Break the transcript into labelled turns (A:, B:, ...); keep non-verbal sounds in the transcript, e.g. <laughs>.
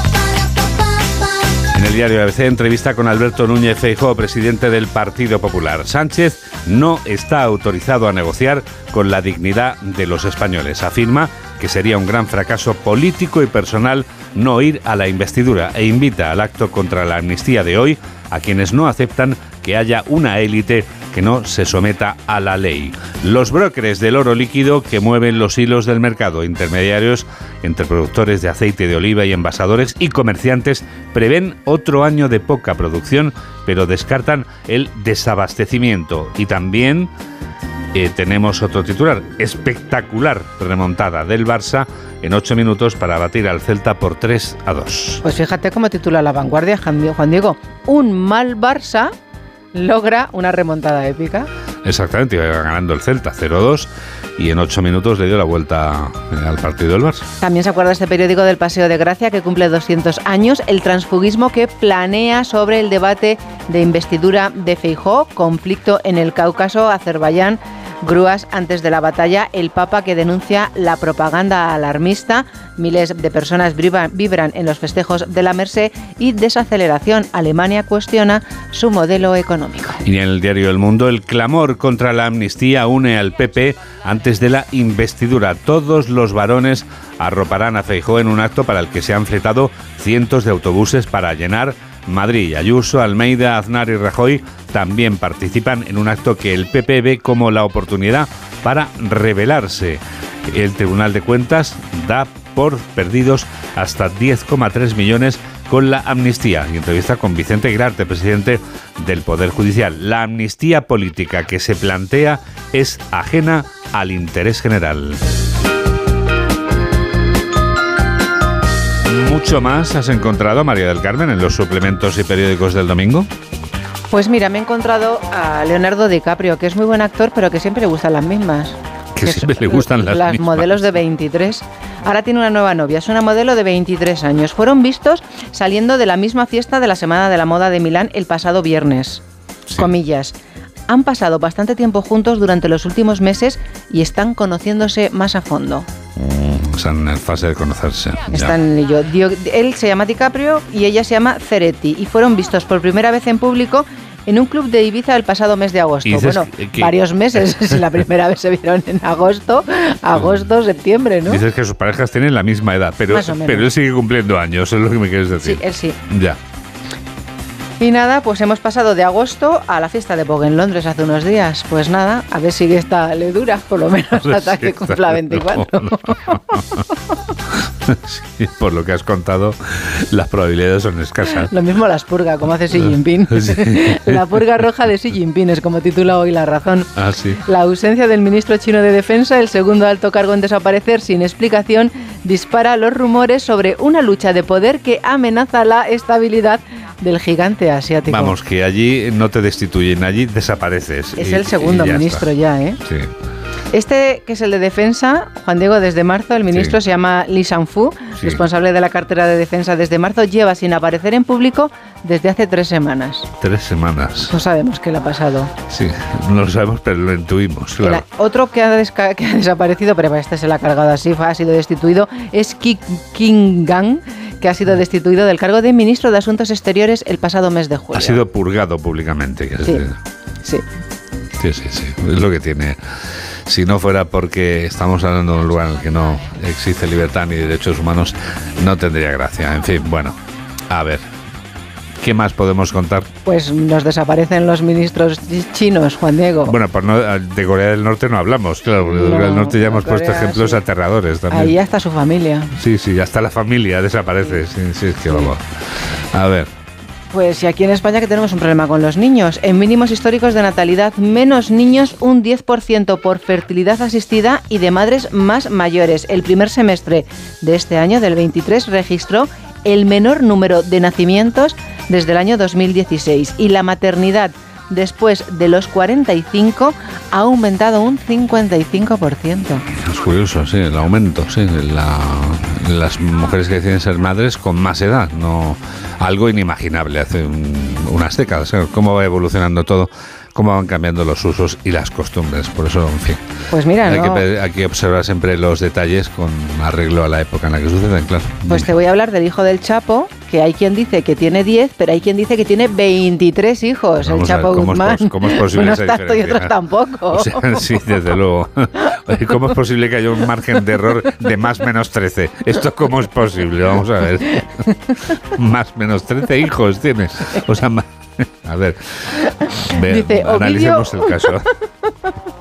A: En el diario ABC, entrevista con Alberto Núñez Feijóo, presidente del Partido Popular. Sánchez no está autorizado a negociar con la dignidad de los españoles. Afirma que sería un gran fracaso político y personal no ir a la investidura e invita al acto contra la amnistía de hoy a quienes no aceptan que haya una élite que no se someta a la ley. Los brokers del oro líquido que mueven los hilos del mercado, intermediarios entre productores de aceite de oliva y envasadores y comerciantes, prevén otro año de poca producción, pero descartan el desabastecimiento y también eh, tenemos otro titular, espectacular remontada del Barça en ocho minutos para batir al Celta por 3 a 2.
B: Pues fíjate cómo titula La Vanguardia Juan Diego. Un mal Barça logra una remontada épica.
A: Exactamente, iba ganando el Celta 0-2 y en ocho minutos le dio la vuelta eh, al partido del Barça.
B: También se acuerda este periódico del Paseo de Gracia que cumple 200 años, el transfugismo que planea sobre el debate de investidura de Feijó, conflicto en el Cáucaso, Azerbaiyán grúas antes de la batalla, el Papa que denuncia la propaganda alarmista, miles de personas vibran en los festejos de la Merced y desaceleración. Alemania cuestiona su modelo económico.
A: Y en el diario El Mundo, el clamor contra la amnistía une al PP antes de la investidura. Todos los varones arroparán a Feijó en un acto para el que se han fletado cientos de autobuses para llenar Madrid. Ayuso, Almeida, Aznar y Rajoy también participan en un acto que el PP ve como la oportunidad para rebelarse. El Tribunal de Cuentas da por perdidos hasta 10,3 millones con la amnistía. Y entrevista con Vicente Grarte, presidente del Poder Judicial. La amnistía política que se plantea es ajena al interés general. Mucho más has encontrado, María del Carmen, en los suplementos y periódicos del domingo?
B: Pues mira, me he encontrado a Leonardo DiCaprio, que es muy buen actor, pero que siempre le gustan las mismas.
A: Que, siempre le gustan las,
B: las modelos de 23. Ahora tiene una nueva novia, es una modelo de 23 años. Fueron vistos saliendo de la misma fiesta de la Semana de la Moda de Milán el pasado viernes. Comillas. Han pasado bastante tiempo juntos durante los últimos meses y están conociéndose más a fondo.
A: Mm, están en fase de conocerse.
B: Están yo. Él se llama DiCaprio y ella se llama Ceretti y fueron vistos por primera vez en público en un club de Ibiza el pasado mes de agosto. Bueno, varios meses, <laughs> si la primera vez se vieron en agosto, agosto, septiembre, ¿no?
A: Dices que sus parejas tienen la misma edad, pero, pero él sigue cumpliendo años, es lo que me quieres decir.
B: Sí, él sí.
A: Ya.
B: Y nada, pues hemos pasado de agosto a la fiesta de Vogue en Londres hace unos días. Pues nada, a ver si esta le dura, por lo menos <laughs> hasta que cumpla 24. <laughs> <laughs>
A: por lo que has contado, las probabilidades son escasas.
B: Lo mismo las purga, como hace Xi Jinping. La purga roja de Xi Jinping es como titula hoy La Razón.
A: Ah, sí.
B: La ausencia del ministro chino de Defensa, el segundo alto cargo en desaparecer sin explicación, dispara los rumores sobre una lucha de poder que amenaza la estabilidad del gigante asiático.
A: Vamos, que allí no te destituyen, allí desapareces.
B: Es el segundo ministro ya, ¿eh?
A: Sí.
B: Este, que es el de defensa, Juan Diego, desde marzo, el ministro se llama Li Shangfu, responsable de la cartera de defensa desde marzo, lleva sin aparecer en público desde hace tres semanas.
A: Tres semanas.
B: No sabemos qué le ha pasado.
A: Sí, no lo sabemos, pero lo intuimos, claro.
B: otro que ha, que ha, desaparecido, pero este se la ha cargado así, ha sido destituido, es King Gang que ha sido destituido del cargo de ministro de Asuntos Exteriores el pasado mes de julio.
A: Ha sido purgado públicamente.
B: Sí, sí.
A: Sí, sí, sí. Es lo que tiene si no fuera porque estamos hablando de un lugar en el que no existe libertad ni derechos humanos, no tendría gracia. En fin, bueno, a ver. ¿Qué más podemos contar?
B: Pues nos desaparecen los ministros chinos, Juan Diego.
A: Bueno, pues no, de Corea del Norte no hablamos, claro, de Corea del Norte ya hemos puesto ejemplos
B: sí.
A: aterradores también.
B: Ahí ya está su familia.
A: Sí, sí, hasta la familia desaparece. Sí, sí, es que vamos. A ver.
B: Pues y aquí en España que tenemos un problema con los niños. En mínimos históricos de natalidad, menos niños, un 10% por fertilidad asistida y de madres más mayores. El primer semestre de este año, del 23, registró el menor número de nacimientos desde el año 2016 y la maternidad después de los 45 ha aumentado un 55%.
A: Es curioso, sí, el aumento, sí, la- las mujeres que deciden ser madres con más edad, no algo inimaginable hace un- unas décadas. claro, Cómo va evolucionando todo, cómo van cambiando los usos y las costumbres. Por eso, en fin,
B: Pues mira,
A: hay,
B: ¿no?
A: que, hay que observar siempre los detalles con arreglo a la época en la que suceden, claro.
B: Pues te voy a hablar del hijo del Chapo, que hay quien dice que tiene 10, pero hay quien dice que tiene 23 hijos,
A: Vamos
B: el
A: a ver,
B: Chapo
A: ¿cómo es
B: Guzmán.
A: pos- cómo es <laughs> posible
B: Unos tanto y otros tampoco.
A: O sea, <laughs> sí, desde luego. <laughs> Oye, ¿Cómo es posible que haya un margen de error de más menos 13? ¿Esto cómo es posible? Vamos a ver. Más menos 13 hijos tienes. O sea, ma- <laughs> a ver. Ve-
B: Dice, Ovidio-
A: analicemos el caso. <laughs>